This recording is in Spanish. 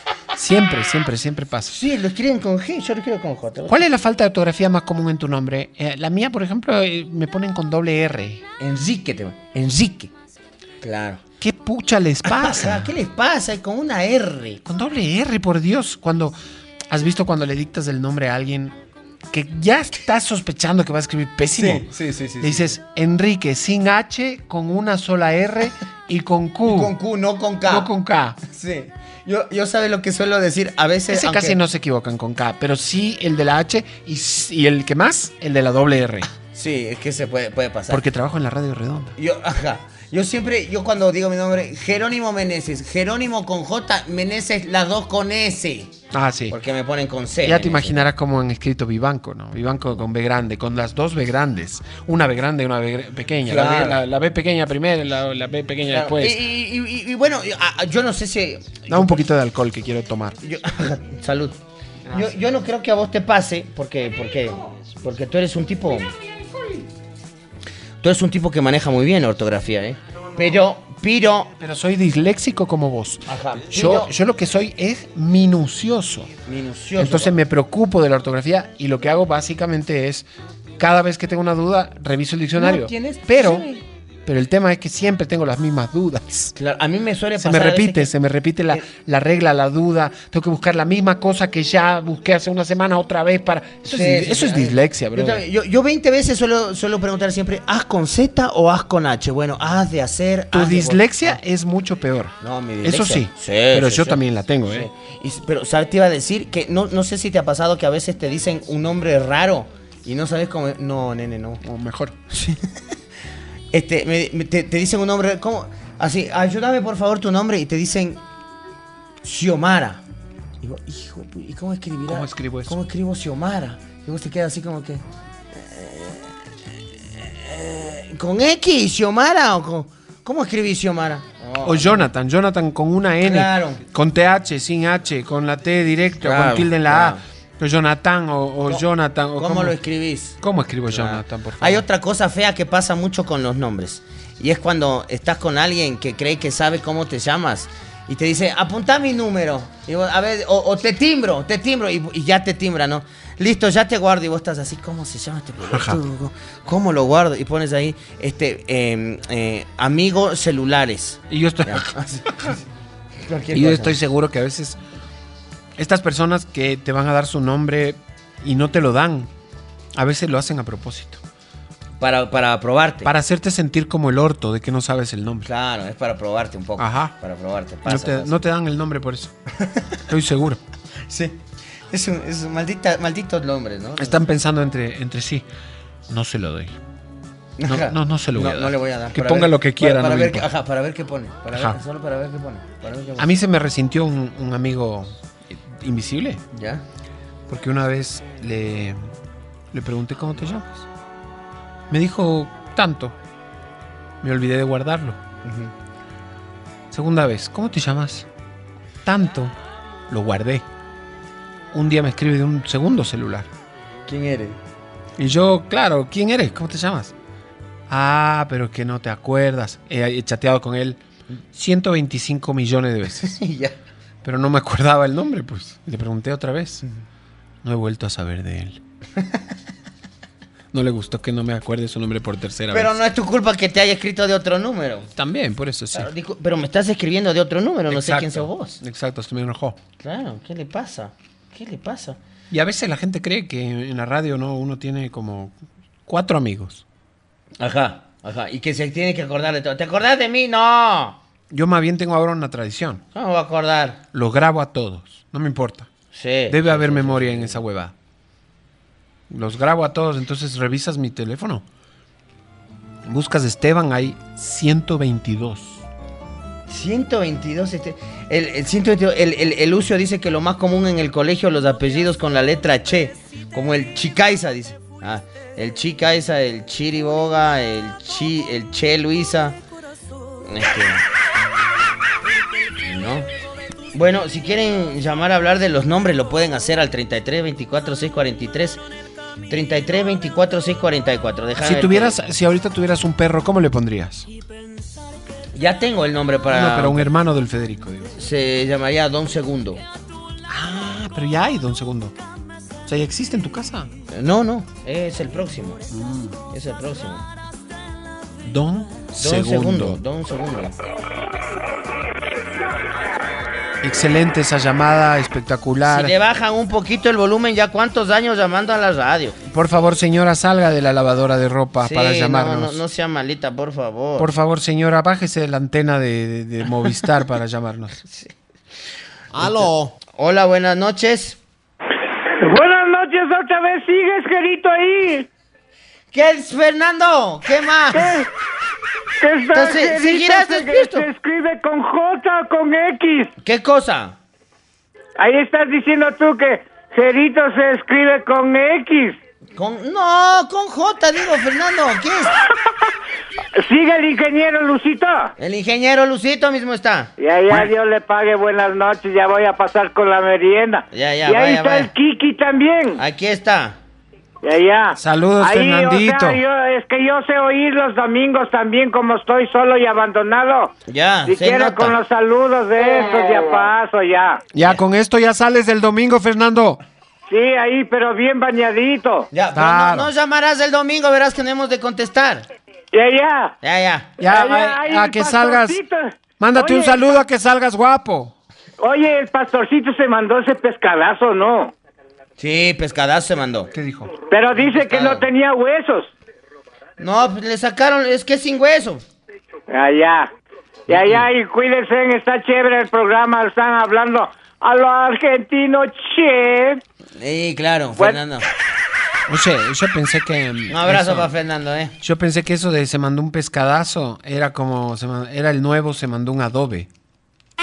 Siempre, siempre, siempre pasa. Sí, lo escriben con G, yo lo escribo con J. ¿Cuál es la falta de ortografía más común en tu nombre? Eh, la mía, por ejemplo, eh, me ponen con doble R. Enrique, te Enrique. Claro. ¿Qué pucha les pasa? Ajá, ¿Qué les pasa? Con una R. Con doble R, por Dios. Cuando has visto cuando le dictas el nombre a alguien que ya estás sospechando que va a escribir pésimo. sí, sí. sí le dices Enrique sin H, con una sola R y con Q. Con Q, no con K. No con K. Sí. Yo, yo sabes lo que suelo decir a veces. Ese aunque- casi no se equivocan con K, pero sí el de la H y, s- y el que más, el de la doble R. Sí, es que se puede, puede pasar. Porque trabajo en la radio redonda. Yo, ajá. Yo siempre, yo cuando digo mi nombre, Jerónimo Meneses, Jerónimo con J, Meneses las dos con S. Ah, sí. Porque me ponen con C. Ya te Meneses. imaginarás cómo han escrito Vivanco, ¿no? Vivanco con B grande, con las dos B grandes. Una B grande y una B gre- pequeña. La B- Claro. La, la B pequeña primero y la, la B pequeña Claro. después. Y, y- y- y- y bueno, yo- a- a- yo no sé si. Da un poquito de alcohol que quiero tomar. yo- salud. Yo, yo no creo que a vos te pase, porque, porque, porque tú eres un tipo. Tú eres un tipo que maneja muy bien la ortografía, ¿eh? Pero, pero. Pero soy disléxico como vos. Ajá. Yo, yo lo que soy es minucioso. Minucioso. Entonces me preocupo de la ortografía y lo que hago básicamente es, cada vez que tengo una duda, reviso el diccionario. No tienes- pero, sí. pero el tema es que siempre tengo las mismas dudas. Claro, a mí me suele Se pasar. me a veces repite, que- se me repite la, Eh. la regla, la duda. Tengo que buscar la misma cosa que ya busqué hace una semana otra vez para... Eso, Sí, es, sí, sí, eso es a ver. dislexia, Yo bro. también- Yo, yo 20 veces suelo, suelo preguntar siempre, ¿haz con Z o haz con H? Bueno, haz de hacer. Tu haz de vol- dislexia Ah. es mucho peor. No, mi Eso dislexia. sí. pero sí, yo sí. también la tengo, ¿eh? Sí. Y s- pero, ¿sabes? Te iba a decir que no, no sé si te ha pasado que a veces te dicen un nombre raro y no sabes cómo. es. No, nene, no. O mejor. Este, me- me- te, te dicen un nombre, ¿cómo? Así, ayúdame por favor tu nombre y te dicen Xiomara. Y digo, hijo, pu- ¿y cómo escribirá? ¿Cómo escribo eso? ¿Cómo escribo Xiomara? Y vos te quedas así como que... eh, eh, ¿Con X, Xiomara? ¿O con, ¿Cómo escribí Xiomara? O Jonathan, Jonathan con una N, Claro. con TH, sin H, con la T directa, o Claro, con tilde en la claro. A. O Jonathan, o, o ¿Cómo- Jonathan. O ¿Cómo, lo escribís? ¿Cómo escribo Jonathan, por favor? Ah. Hay otra cosa fea que pasa mucho con los nombres. Y es cuando estás con alguien que cree que sabe cómo te llamas. Y te dice, apunta mi número. Y vos, a ver, o, o te timbro, te timbro. Y, y ya te timbra, ¿no? Listo, ya te guardo. Y vos estás así, ¿cómo se llama este pelotudo? ¿Cómo lo guardo? Y pones ahí, este, eh, eh, amigo celulares. Y yo estoy, Ya. Cualquier y yo cosa. estoy seguro que a veces estas personas que te van a dar su nombre y no te lo dan, a veces lo hacen a propósito. Para, para probarte. Para hacerte sentir como el orto de que no sabes el nombre. Claro, es para probarte un poco. Ajá. Para probarte. No pasa, te, pasa. no te dan el nombre por eso. Estoy seguro. Sí. Es un, es un maldita, malditos nombres, ¿no? Están pensando entre, entre sí. No se lo doy. No, Ajá. no, no se lo voy a No, dar. no le voy a dar. Que para ponga lo que quiera, Para, para no me ver, qué- importa. ajá, para ver qué pone. Para ver- Ajá. solo para ver qué pone. para ver qué A pone. mí se me resintió un, un amigo invisible, ¿Ya? porque una vez le, le pregunté cómo te llamas. Me dijo tanto. Me olvidé de guardarlo. Segunda vez, ¿cómo te llamas? Tanto. Lo guardé. Un día me escribe de un segundo celular. ¿Quién eres? Y yo, claro, ¿quién eres? ¿Cómo te llamas? Ah, pero que no te acuerdas. He he chateado con él 125 millones de veces. Y ya. Pero no me acordaba el nombre, pues. Le pregunté otra vez. No he vuelto a saber de él. No le gustó que no me acuerde su nombre por tercera Pero vez. no es tu culpa que te haya escrito de otro número. También, por eso sí. Claro, discul- pero me estás escribiendo de otro número, no sé Exacto. quién sos vos. Exacto, esto me enojó. Claro, ¿qué le pasa? ¿Qué le pasa? Y a veces la gente cree que en la radio no uno tiene como cuatro amigos. Ajá, ajá. Y que se tiene que acordar de todo. ¿Te acordás de mí? No. Yo más bien tengo ahora una tradición. No me voy a acordar. Los grabo a todos. No me importa. Sí. Debe haber memoria en esa huevada. Los grabo a todos, entonces revisas mi teléfono. Buscas Esteban, hay 122. 122, este, el, el 122, el, el, el Lucio dice que lo más común en el colegio los apellidos con la letra Che, como el Chicaiza, dice. Ah, el Chicaiza, el Chiriboga, el Chi, el Che Luisa. Este, ¿no? Bueno, si quieren llamar a hablar de los nombres, lo pueden hacer al 33 24 643. 33 24 644. Déjame Si ver tuvieras, si ahorita tuvieras un perro, ¿cómo le pondrías? qué- Ya tengo el nombre para. No, pero un hermano del Federico, digo. Se llamaría Don Segundo. Ah, pero ya hay, don Segundo. O sea, ya existe en tu casa. No, no, es el próximo. Es el próximo. Don, Don segundo. segundo, don segundo. Excelente esa llamada, espectacular. Si le bajan un poquito el volumen, ya cuántos años llamando a la radio. Por favor, señora, salga de la lavadora de ropa Sí, para no, llamarnos. No, no sea malita, por favor. Por favor, señora, bájese de la antena de, de- de Movistar para llamarnos. Aló. Hola, buenas noches. Buenas noches, otra vez sigues, querido, ahí. ¿Qué es, Fernando? ¿Qué más? ¿Qué estás, Entonces, Jerito? ¿seguirás Se- despierto? Se escribe con J o con X. ¿Qué cosa? Ahí estás diciendo tú que Jerito se escribe con E. X. Con, no, con J, digo, Fernando. ¿Qué es? Sigue el ingeniero Lucito. El ingeniero Lucito mismo está. Ya, ya, Dios le pague buenas noches, ya voy a pasar con la merienda. Ya, ya, y ahí vaya, está vaya. el Kiki también. Aquí está. Ya, ya. Saludos, Ahí, o Fernandito. sea, yo- es que yo sé oír los domingos también como estoy solo y abandonado. Ya, Ah, se Siquiera nota. con los saludos de estos ya paso, ya. Ya, con esto ya sales del domingo, Fernando. Sí, ahí, pero bien bañadito. Ya, pero Claro. no, no llamarás el domingo, verás que no hemos de contestar. Ya, ya. Ya, ya. Ya, Ay, a- ay, a, el que salgas. pastorcito. Mándate Oye, un saludo a que salgas guapo. Oye, el pastorcito se mandó ese pescadazo, ¿no? Sí, pescadazo se mandó. ¿Qué dijo? Pero dice que no tenía huesos. No, pues le sacaron, es que es sin hueso. Allá. Y allá, y cuídense, está chévere el programa, están hablando a lo argentino, che. Sí, claro, Bueno. Fernando. Oye, yo pensé que. mm, Un abrazo eso- para Fernando, eh. Yo pensé que eso de se mandó un pescadazo era como. se man- era el nuevo, se mandó un adobe.